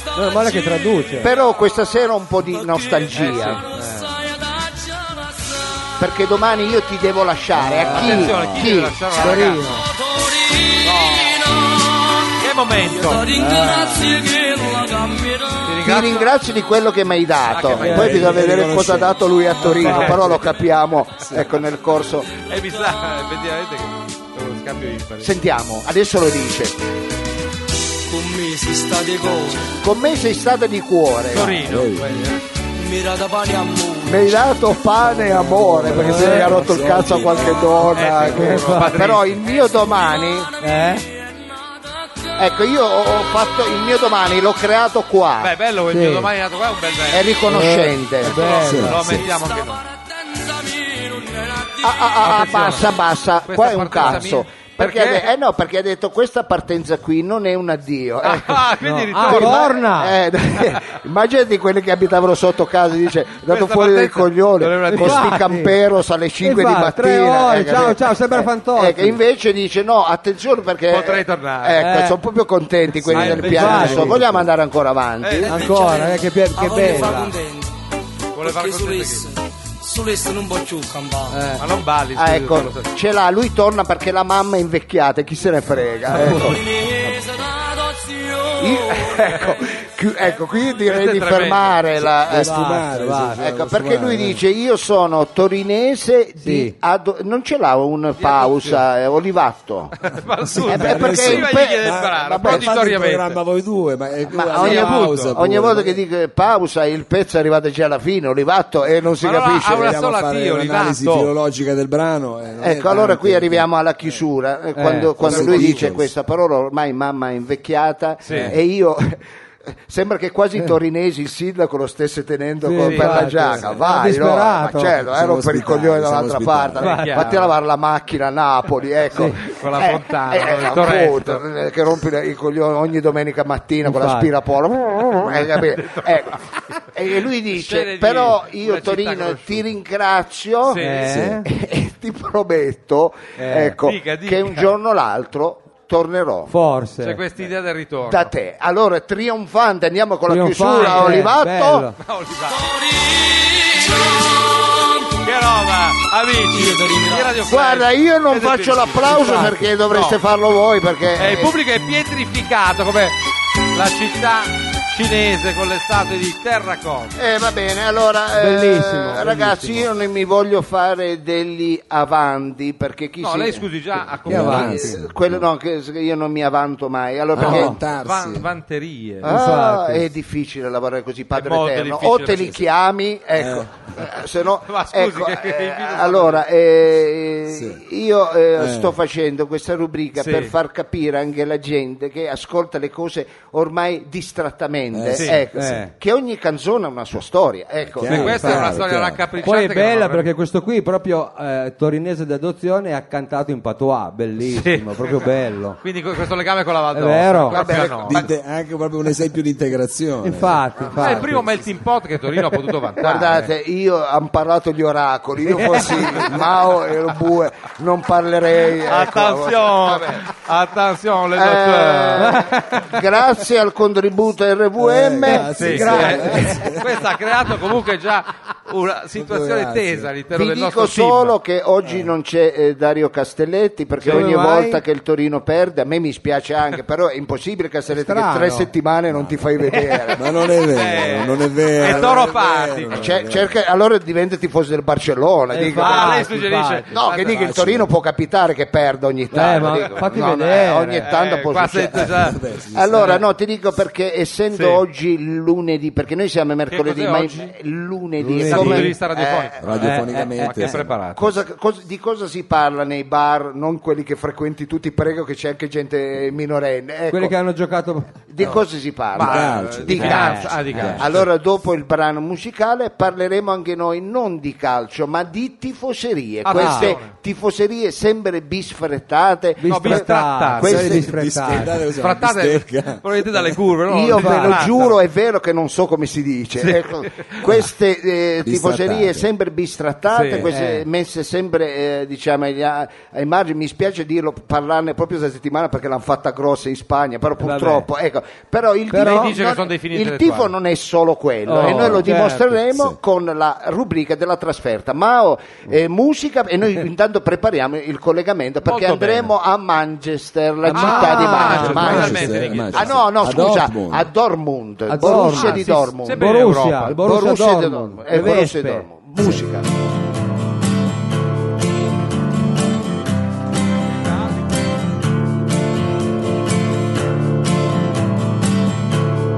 Meno male che traduce. Però questa sera un po' di nostalgia, Non sai ad acciarassa perché domani io ti devo lasciare. A Attenzione, chi chi? Chi? deve lasciare una Torino. ragazza? Torino Che momento! La ringrazio che la Ti cammina Ti ringrazio. ringrazio di quello che mi hai dato. Ah, che mi hai Poi dato. bisogna Eh, vedere riconosciamo. cosa ha dato lui a Torino, Eh, però sì. lo capiamo ecco, nel corso. E Eh, mi sa effettivamente che è uno scambio impari. Sentiamo, adesso lo dice. Con me si sta di cuore Con me sei stata di cuore. Torino. Eh. quello. Mira da pane a muro Mi hai dato pane e amore, perché se ne ha rotto il cazzo a qualche donna. Eh, sicuro, che- Patrizio. Però il mio domani Eh? Ecco, io ho ho fatto il mio domani, l'ho creato qua. Beh, bello quel Sì. mio domani è nato qua, è un bel Ah. è bello. riconoscente. Eh, bello. Sì. Lo sì. mettiamo anche noi. Attendami non era di Ah, ah, ah, ah, Attenzione. bassa, bassa, Questa qua è un partenza cazzo. mia. Perché? Perché? ha de- eh no, perché ha detto questa partenza qui non è un addio. Ecco. Ah, quindi No. Ah, Poi, no. ritorno. ma- torna! eh, immaginati quelli che abitavano sotto casa, dice, dato Questa fuori dai partenza non è un coglioni, addio. con sti Infatti. camperos alle 5 di Infatti, tre mattina. ore, eh, ciao, capito? ciao, sembra Eh, Fantozzi. eh, che invece dice no, attenzione perché... Potrei tornare. Ecco, Eh. sono proprio contenti quelli Sì, del infatti. piano. adesso. Vogliamo andare ancora avanti? Eh, Ancora, eh, che, pie- che Ah, voglio fare bella. contenti Vuole far Perché su contento questo Su questo non può più campare chi? Ma non balli, Ah, scusi, ecco, quello stesso. ce l'ha, lui torna perché la mamma è invecchiata, e chi se ne frega. Ecco, Io- ecco, chi- ecco, qui direi Questo è di tremendo. fermare la... eh, Lo sfumare, basta. Cioè, sì, Ecco, lo perché lui sfumare. eh. dice io sono torinese di Sì. Ado- non ce l'ha un pausa, eh, Olivatto. Ma scusa, Eh, beh, perché prima il gli pe- chiede Eh, il ma- Ma vabbè, brano, fate il programma proditoriamente. voi due, ma, eh, Ma la ogni, pausa volta- pure, ogni volta ma- che dico pausa il pezzo è arrivato già alla fine, Olivatto, e non si Ma allora Ah, capisce. ha una Vogliamo sola fare Dio, un'analisi Livatto. filologica del brano. eh, non è Ecco, allora tanto. qui arriviamo alla chiusura. Eh, quando Eh, quando forse lui sì. dice questa parola, ormai mamma è invecchiata Sì. Eh. e io. Sembra che quasi i torinesi il sindaco lo stesse tenendo Sì, co- per la infatti, giacca, sì. vai, no, ma Disperato. certo, Siamo ero per i ospitali, coglioni siamo dall'altra ospitali. parte, È chiaro. fatti lavare la macchina a Napoli, ecco, eh, con la fontana, con il appunto, torretto. eh, che rompi i coglioni ogni domenica mattina con Infatti. l'aspirapolvere, hai capito? Ecco. e lui dice, Scene di però una io città Torino conosciuta." ti ringrazio, Sì. Eh? e ti prometto Eh, ecco, dica, dica. che un giorno o l'altro tornerò Forse. C'è quest'idea del ritorno. da te. Allora, trionfante, andiamo con la eh, eh, Trionfante, chiusura, Olivatto. bello. Ma Olivato, Torino Che roba, amici. Io ti ringrazio. di Radio Guarda, Flash. io non Siete faccio bellissimi. l'applauso Infatti, perché dovreste no. farlo voi perché Eh, il pubblico è pietrificato come la città cinese con le statue di terracotta. Eh, va bene, allora eh, Bellissimo, ragazzi, bellissimo. io non mi voglio fare degli avanti perché chi No, si lei scusi già ha Che cominciato. avanti. Eh, quello no, che io non mi avanto mai. Allora, Ah, perché vantarsi. Van- vanterie. Ah, Infatti. è difficile lavorare così, padre molto eterno. difficile, O te li sì, sì. chiami, ecco. eh, Se no, Ma scusi, ecco, che- che eh, il virus- allora eh, Sì. io eh, Eh. sto facendo questa rubrica Sì. per far capire anche la gente che ascolta le cose ormai distrattamente, Eh, sì, ecco, eh. che ogni canzone ha una sua storia. Ecco. Chiaro. E questa è una chiaro, storia chiaro. Poi raccapricciante. è diciamo che non bella avremmo- perché questo qui, proprio eh, torinese d'adozione, ha cantato in patois, bellissimo, Sì. proprio bello. Quindi que- questo legame con la Valdosta. È vero. proprio Vabbè, no. Di inte- anche proprio un esempio di integrazione. Eh, Infatti, infatti. Ma È il primo melting pot che Torino ha potuto vantare. Guardate, io hanno parlato gli oracoli, io fossi Mao e lo Bue non parlerei. ecco. Attenzione, attenzione, le dottor. Eh, grazie al contributo RVM. Eh, grazie, Sì, grazie. sì, eh. Questo ha creato comunque già una situazione Grazie. tesa all'interno Vi del dico nostro team. solo che oggi non c'è eh, Dario Castelletti perché Come ogni mai? volta che il Torino perde, a me mi spiace anche, però è impossibile Castelletti che Strano. tre settimane non ti fai vedere. Ma non è vero, Eh, non è vero. è Toro non Party. vero, non è Eh. Cioè, vero. cerca- allora diventa tifoso del Barcellona. Eh, dico, Ah, va. lei suggerisce. Eh, Infatti. No, che dica il Torino può capitare che perda ogni tanto. ma dico. fatti No, no, vedere. ogni tanto Eh, può qua succedere. sento già- Vabbè, sì, sì. Allora, no, ti dico perché essendo Sì. oggi lunedì, perché noi siamo mercoledì, cos'è ma oggi? lunedì, Dal come- punto di vista radiofonico. eh, radiofonicamente, ma che sì. preparato. cosa- cosa- di cosa si parla nei bar, non quelli che frequenti tu, ti prego che c'è anche gente minorenne. Ecco, Quelli che hanno giocato... Di cosa si parla? Di calcio, Di di calcio. Ah, di calcio. Allora, dopo il brano musicale, parleremo anche noi non di calcio, ma di tifoserie. Attenzione. Queste tifoserie sempre bisfrettate. No, Bisfrattati, Queste- sei Bisfrettate, bisfrettati. cos'è? Frattate, Bistecca? provenite dalle curve. no? Io ve lo Fratta. giuro, è vero che non so come si dice. Ecco, queste eh, tifoserie Bistrattate. sempre bistrattate, Sì. queste Eh. messe sempre eh, diciamo, agli- ai, margini. Mi spiace dirlo, parlarne proprio questa settimana perché l'hanno fatta grossa in Spagna, però purtroppo. Ecco, però il, Però- tifo- Lei dice che non- sono dei fini il intellettuali. tifo non è solo quello Oh, e noi lo certo, dimostreremo sì. con la rubrica della trasferta. Mao, eh, musica e noi intanto prepariamo il collegamento perché Molto andremo a Manchester, la città Ah, di Manchester, Manchester. finalmente, Manchester, Nicky. Ah Manchester. no, no, A scusa, Dortmund. a Dortmund, A Borussia Dortmund. di Ah, sì, Dortmund. sempre in Borussia, Europa. il Borussia, di Dortmund. Dortmund. le Eh, Borussia di Vespe. Dortmund. Musica.